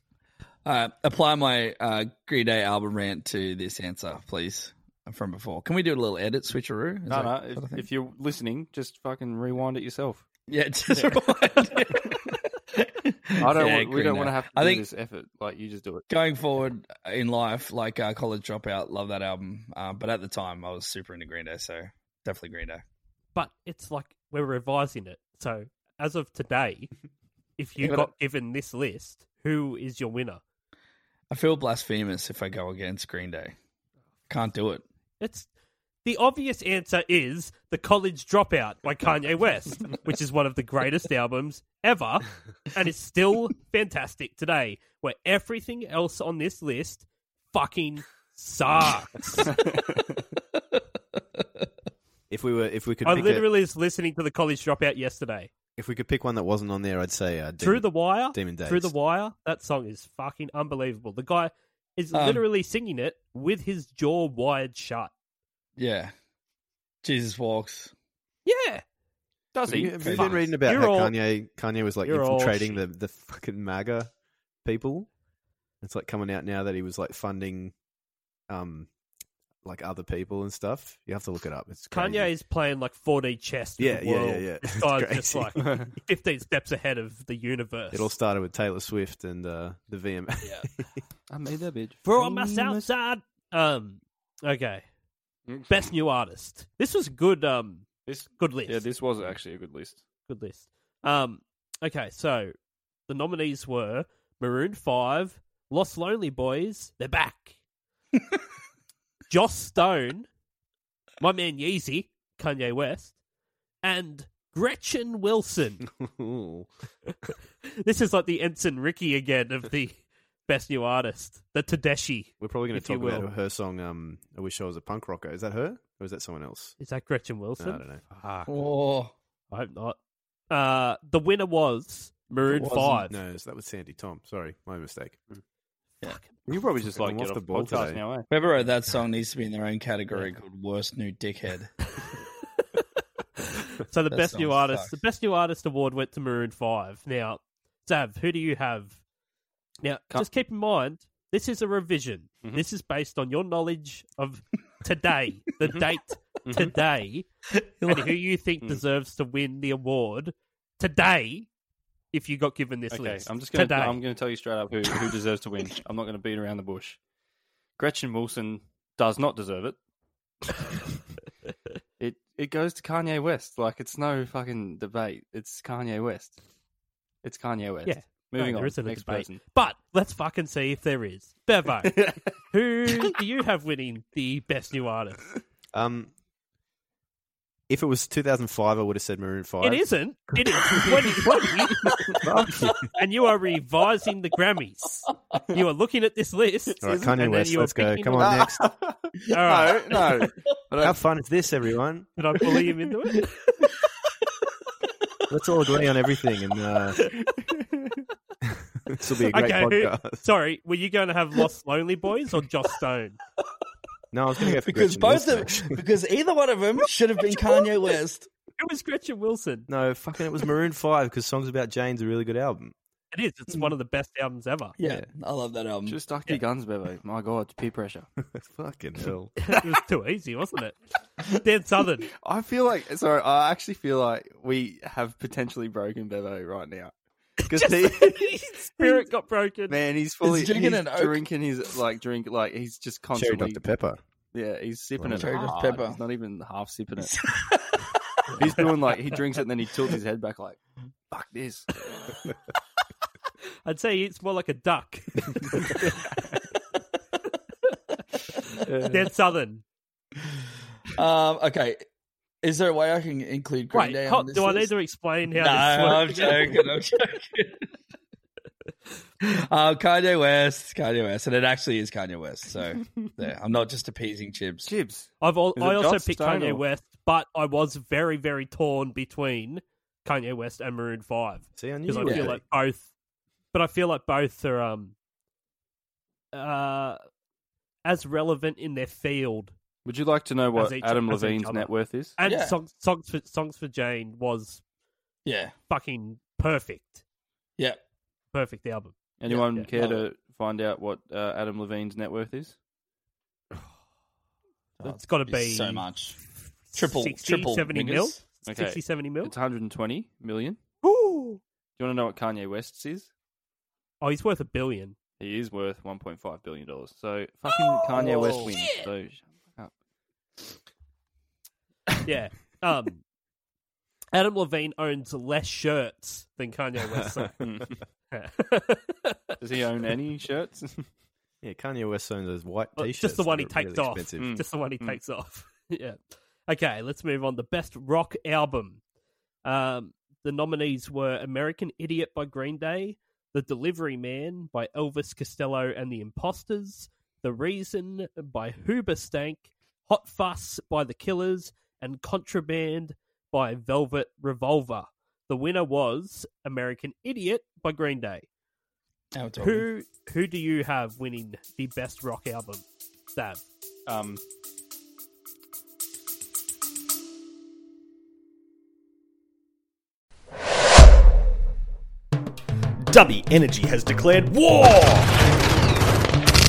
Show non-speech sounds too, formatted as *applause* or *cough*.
Uh, apply my uh, Green Day album rant to this answer, please, from before. Can we do a little edit switcheroo? Is No, that- no. If, if you're listening, just fucking rewind it *laughs* yourself. yeah, just rewind. I don't. Yeah, want, we Green don't Day. want to have to I do think this effort. Like you just do it. going forward in life, like uh, College Dropout, love that album. Uh, but at the time, I was super into Green Day, so definitely Green Day. But it's like we're revising it. So as of today, if you Yeah, but- got given this list, who is your winner? I feel blasphemous if I go against Green Day. Can't do it. It's the obvious answer is The College Dropout by Kanye West, which is one of the greatest albums ever and is still fantastic today, where everything else on this list fucking sucks. If we were, if we could, I pick a- literally was listening to The College Dropout yesterday. if we could pick one that wasn't on there, I'd say uh, Through Demon- the Wire, Demon Days. Through the Wire, that song is fucking unbelievable. The guy is Um, literally singing it with his jaw wired shut. Yeah. Jesus walks. Yeah. Does Have you, have you Fuck. been reading about You're how all- Kanye Kanye was like you're all infiltrating the, the fucking MAGA people? It's like coming out now that he was like funding, um, like other people and stuff. You have to look it up. It's crazy. Kanye is playing like 4D chess. With Yeah, the yeah, world. *laughs* yeah, yeah. This It's guy's just crazy. like *laughs* 15 steps ahead of the universe. It all started with Taylor Swift and uh, the VMA. *laughs* I made that bitch. For all my South Side. Um, okay. Best new artist. This was good. Um, Mm-hmm. This, good list. yeah, this was actually a good list. good list. Um, okay, so the nominees were Maroon Five, Lost Lonely Boys, they're *laughs* back. Joss Stone, my man Yeezy, Kanye West, and Gretchen Wilson. Ooh. *laughs* this is like the Ensign Ricky again of the *laughs* best new artist, the Tedeschi. *laughs* We're probably going If to talk you will. about her song. Um, I wish I was a punk rocker. Is that her or is that someone else? Is that Gretchen No, Wilson? I don't know. Ah. Fuck, Oh, I hope not. Uh, the winner was Maroon Wasn't- Five. No, it's- that was Sandy Tom. Sorry, my mistake. Mm. You probably just like, get off the podcast now, eh? whoever wrote that song needs to be in their own category called Worst New Dickhead. So the That best new song artist, sucks. the best new artist award went to Maroon Five. Now, Zav, who do you have? Now, Can't- Mm-hmm. just keep in mind, this is a revision. This is based on your knowledge of today, *laughs* the Mm-hmm. date today, and who you Mm. think deserves to win the award today. If you got given this Okay, list, I'm just gonna today. I'm gonna tell you straight up who, who deserves to win. I'm not gonna beat around the bush. Gretchen Wilson does not deserve it. *laughs* it it goes to Kanye West. Like it's no fucking debate. It's Kanye West. It's Kanye West. Yeah. Moving No, on. there isn't a Next debate. person. But let's fucking see if there is. *laughs* Bevo, who do you have winning the best new artist? Um, if it was 2005, I would have said Maroon Five. It isn't. It *laughs* is 2020. *laughs* and you are revising the Grammys. You are looking at this list. All right, and Kanye then West. you are Let's go. picking Come one. on, *laughs* next. All right. No, no. How fun is this, everyone? Did I bully him into it? Let's all agree on everything, and *laughs* uh, this will be a great Okay. podcast. Sorry, were you going to have Lost Lonely Boys or Joss Stone? No, I was going to go for *laughs* because Gretchen both Wilson, of actually. *laughs* because either one of them should have been Kanye West. It was Gretchen Wilson. No, fucking, it was Maroon Five because "Songs About Jane's" a really good album. It is. It's one of the best albums ever. Yeah, I love that Mm. album. Just stuck to your guns, Bevo. *laughs* My God, peer pressure. *laughs* fucking hell! it was too easy, wasn't it? Dan *laughs* Southern. I feel like sorry. I actually feel like we have potentially broken Bevo right *laughs* now because he, His spirit got broken. man, he's fully He's drinking drinking, an oak. drinking his like drink like he's just Cherry constantly Dr Pepper. yeah he's sipping Lemon. it Cherry Dr. hard. Pepper. He's not even half sipping it. he's doing like he drinks it and then he tilts his head back like fuck this. I'd say it's more like a *laughs* duck. Dan Southern. Um, okay, is there a way I can include Green Wait, Day? ho- on this do I list? need to explain how No, I'm this works? again? joking. *laughs* I'm joking. uh, Kanye West, Kanye West, and it actually is Kanye West. So there, I'm not just appeasing Chibs. Jibs. I've al- Is it I also Joss picked Stone Kanye or- West, but I was very, very torn between Kanye West and Maroon Five See, I knew because you I were feel gay. like both, but I feel like both are um, uh, as relevant in their field Would you like to know As what each- Adam as each Levine's other. net worth is? And Yeah. songs, songs for songs for Jane was Yeah. fucking perfect, Yeah. perfect album. Anyone yeah, care love to find out what uh, Adam Levine's net worth is? It's got to be Oh, so much. Triple, 60, triple 70 fingers. mil, Okay. 60, 70 mil. It's 120 million. Ooh. Do you want to know what Kanye West's is? Oh, he's worth a billion. He is worth 1.5 billion dollars. So fucking Kanye West wins. So Yeah. Um, Adam Levine owns less shirts than Kanye West. so- *laughs* does he own any shirts? *laughs* Yeah, Kanye West owns those white Well, t-shirts. just the one that he are really takes off. expensive. *laughs* Mm. just the one he takes off. Hmm. *laughs* yeah. Okay, let's move on. The best rock album. Um, the nominees were American Idiot by Green Day, The Delivery Man by Elvis Costello and the Imposters, The Reason by Hoobastank, Hot Fuss by The Killers, and Contraband by Velvet Revolver. The winner was American Idiot by Green Day. Now it's over. *laughs* Who who do you have winning the best rock album? Sam. um, *sighs* Dubby Energy has declared war